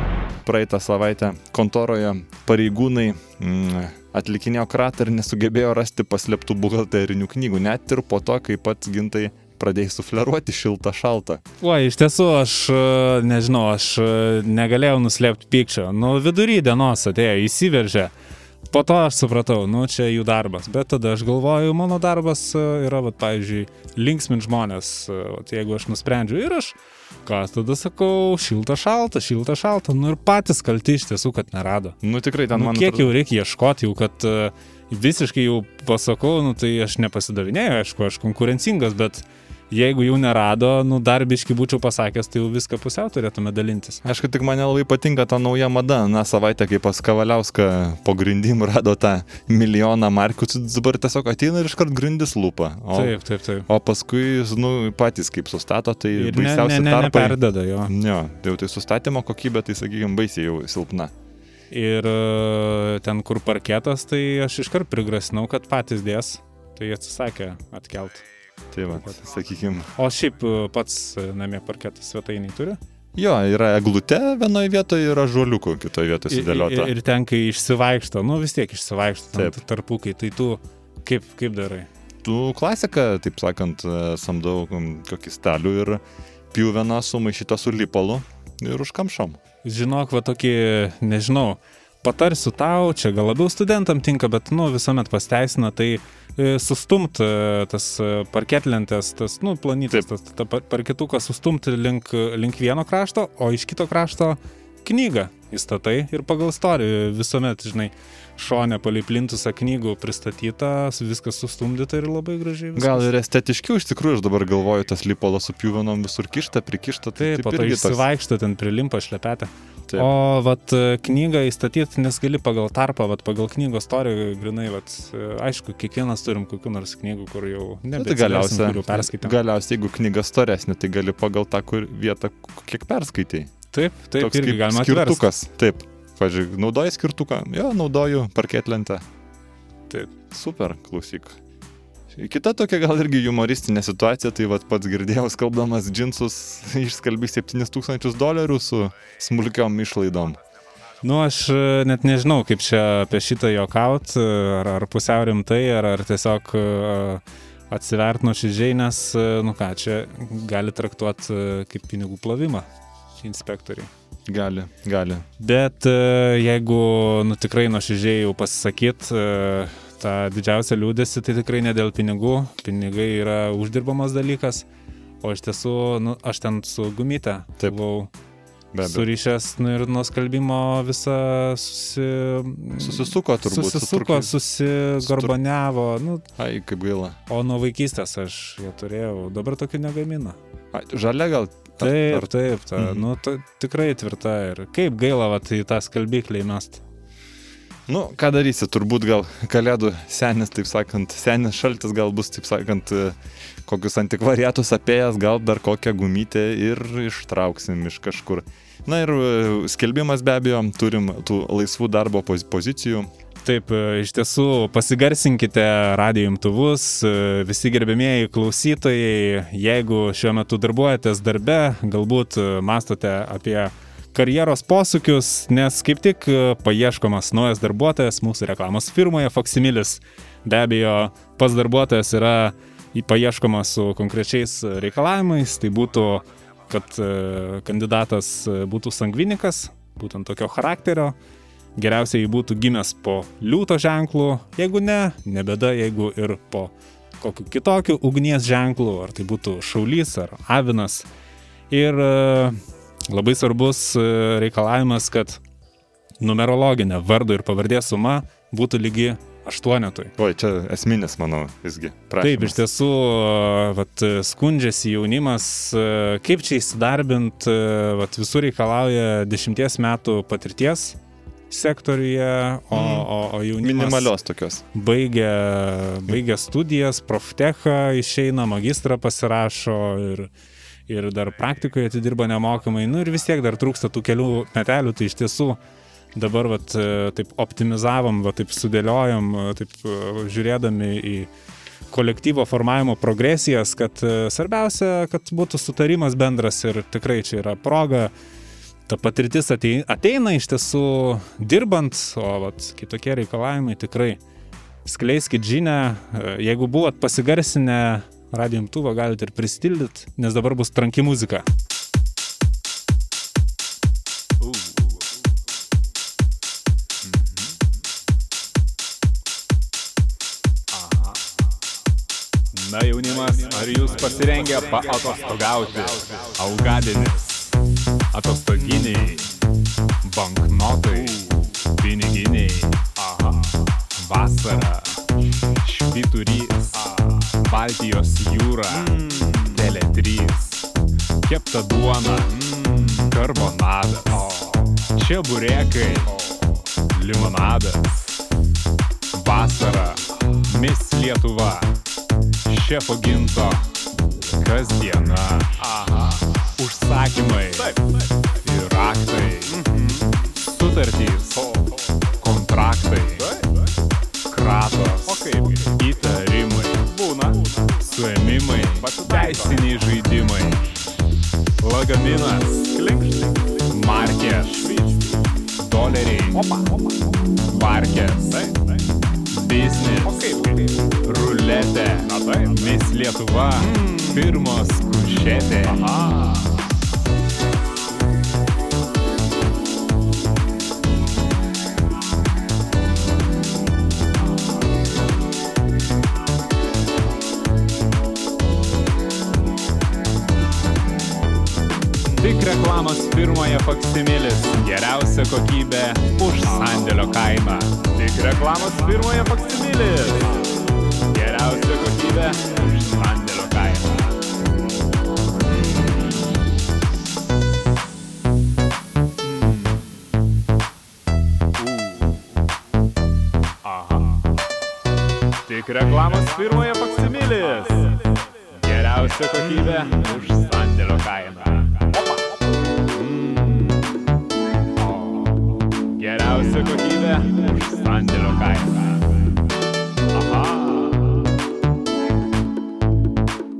Praeitą savaitę kontoroje pareigūnai mm, atlikinėjo kratą ir nesugebėjo rasti paslėptų buhalterinių knygų, net ir po to, kai pats gintai pradėjai sufleruoti šiltą šaltą. O, iš tiesų, aš e, nežinau, aš e, negalėjau nuslėpti pykčio. Nu, vidury dienos atėjo, įsiveržė. Po to aš supratau, nu, čia jų darbas. Bet tada aš galvoju, mano darbas e, yra, va, pavyzdžiui, linksmint žmonės. e, Vat, jeigu aš nusprendžiu ir aš, ką tada sakau, šilta šalta, šilta šalta. Nu ir patys kalti iš tiesų, kad nerado. Nu tikrai ten Nu, man kiek jau reikia ieškoti, jau kad e, visiškai jau pasakau, nu, tai aš nepasidavinėjau, aišku, aš konkurencingas, bet jeigu jau nerado, nu darbiškai būčiau pasakęs, tai jau viską pusiau turėtume dalintis. Aišku, tik man labai patinka ta nauja mada. Na, savaitę, kai pas Kavaliauską po grindim rado tą milijoną markių, tai dabar tiesiog ateina ir iškart grindis lūpa. O, Taip, taip, taip. o paskui, nu, patys kaip sustato, tai Ir ne, ne, baisiausi ne, tarpai. neperdeda jo. Jo, tai jau tai sustatymo kokybė, tai sakykime, baisiai jau silpna. Ir e, ten, kur parketas, tai aš iškart prigrasinau, kad patys dės. Tai atsisakė atkelt. Tai va, sakykime. O šiaip e, pats e, namie parketas svetainiai turi. Jo, yra eglute vienoje vietoje ir žuoliukų kitoje vietoje sudėliota. ir, ir ten, kai išsivaikšto, nu vis tiek išsivaikšto tarpukai, tai tu kaip, kaip darai? Tu klasiką, taip sakant, e, samdau kokį stalių ir pjuveną sumaišytą su lipalu ir užkamšom. Žinok, va tokį, nežinau, patarsiu tau, čia gal labiau studentam tinka, bet, nu, visuomet pasteisina, tai e, sustumt e, tas e, parketlentės, tas, nu, planytas, tas ta par- parketuką sustumti link, link vieno krašto, o iš kito krašto knygą įstatai ir pagal istoriją visuomet, žinai, šonė palei plintusą knygų pristatyta, viskas sustumdyta ir labai gražiai. Viskas. Gal ir estetiškiau, iš tikrųjų, aš dabar galvoju, tas lipalo su pjuvenom visur kišta, prikišta. Taip, to irgi toks- išsivaikšto ten prilimpa šlepetę. Taip. O vat knygą įstatyti, nes gali pagal tarpą, vat pagal knygos istoriją, grinai, vat, aišku, kiekvienas turim kokių nors knygų, kur jau Na, nebe tai galiausiai, perskaitėm. galiausiai, jeigu knyga storesnė, tai gali pagal tą kur, vietą, kiek perskaitai. Taip, taip, Toks irgi galima atverst. skirtukas. Taip. Pavyzdžiui, naudoji skirtuką? Jo, naudoju parketlentę. Taip. Super, klausyk. Kita tokia gal irgi humoristinė situacija, tai vad pats girdėjau, skalbdamas džinsus, išskalbi 7000 dolerių su smulkiom išlaidom. Nu, aš e, net nežinau, kaip čia apie šitą jokaut, e, ar, ar pusiau rimtai, ar, ar tiesiog e, atsivert nuoširdžiai, nes, e, nu ką, čia gali traktuoti kaip pinigų plovimą inspektoriai. Gali, gali. Bet jeigu, nu tikrai nuoširdžiai jau pasisakyt, tą didžiausią liūdėsi, tai tikrai ne dėl pinigų, pinigai yra uždirbamas dalykas, o iš tiesų, nu, aš ten su gumyte Taip. buvau surišęs, nu ir nuo skalbimo visą susi... Susisuko turbūt. Susisuko, susigarbaniavo, nu, Ai, kaip gaila. o nuo vaikystės aš ją turėjau, dabar tokių negamina. Ai, žalia gal. Taip, ar- taip, ta, Mhm. nu, ta, tikrai tvirta ir kaip gaila, va, į tą skalbyklę įmest. Nu, ką darysi, turbūt gal kalėdų senis, taip sakant, senis šaltis gal bus, taip sakant, e, kokius antikvariatus apėjęs, gal dar kokią gumytę ir ištrauksim iš kažkur. Na ir e, skelbimas be abejo, turim tų laisvų darbo poz- pozicijų. Taip, e, iš tiesų pasigarsinkite radio imtuvus, visi gerbėmieji klausytojai, jeigu šiuo metu darbuojatės darbe, galbūt mastote apie karjeros posūkius, nes kaip tik e, paieškomas naujas darbuotojas mūsų reklamos firmoje Foximilis. Be abejo, pats darbuotojas yra paieškomas su konkrečiais reikalavimais, tai būtų, kad e, kandidatas e, būtų sangvinikas, būtent tokio charakterio, geriausiai būtų gimęs po liūto ženklų, jeigu ne, nebeda, jeigu ir po kokiu kitokiu ugnies ženklu, ar tai būtų šaulys ar avinas. Ir labai svarbus e, reikalavimas, kad numerologinė vardo ir pavardės suma būtų lygi aštuonetui. Oi, čia esminis, manau, visgi. Taip, iš prašymas. tiesų, e, vat, skundžiasi jaunimas, e, kaip čia įsidarbint, e, vat, visur reikalauja dešimties metų patirties sektoriuje, o, Mm. o, o jaunimas Minimalios tokios. baigia, baigia studijas, proftechą išeina, magistrą pasirašo ir, ir dar praktikoje atidirba nemokamai, nu ir vis tiek dar trūksta tų kelių metelių, tai iš tiesų dabar vat, e, taip optimizavom, vat, taip sudėliojom, e, taip e, žiūrėdami į kolektyvo formavimo progresijas, kad svarbiausia, kad būtų sutarimas bendras ir tikrai čia yra proga. Ta patirtis atei- ateina iš tiesų dirbant, o vat, kitokie reikalavimai tikrai skleiskit žinę, jeigu buvot pasigarsinę radio imtuvą, galite ir pristildyti, nes dabar bus tranki muzika. Na jaunimas, ar jūs pasirengę paatostogauti? Augadinis, atostoginiai, banknotai, piniginiai, aha, vasara, švyturys, Baltijos jūra, Tele3, kepta duona, karbonadas, čia burėkai, limonadas, vasara, Miss Lietuva, šefo ginto, kasdiena, aha, užsakymai. Ir raktai, sutartys, kontraktai, kratos, suėmimai, teisiniai žaidimai, lagaminas, markės, doleriai, parkės, biznis, ruletė, Miss Lietuva, pirmos kušetė. Tik reklamos firmoje Faksimilis. Geriausia kokybė už sandėlio kainą. Tik reklamos firmoje Faksimilis. Geriausia kokybė už sandėlio kainą. Aha. Tik reklamos firmoje Faksimilis. Geriausia kokybė už sandėlio kainą. Geriausia kokybė už sandėlio kainą.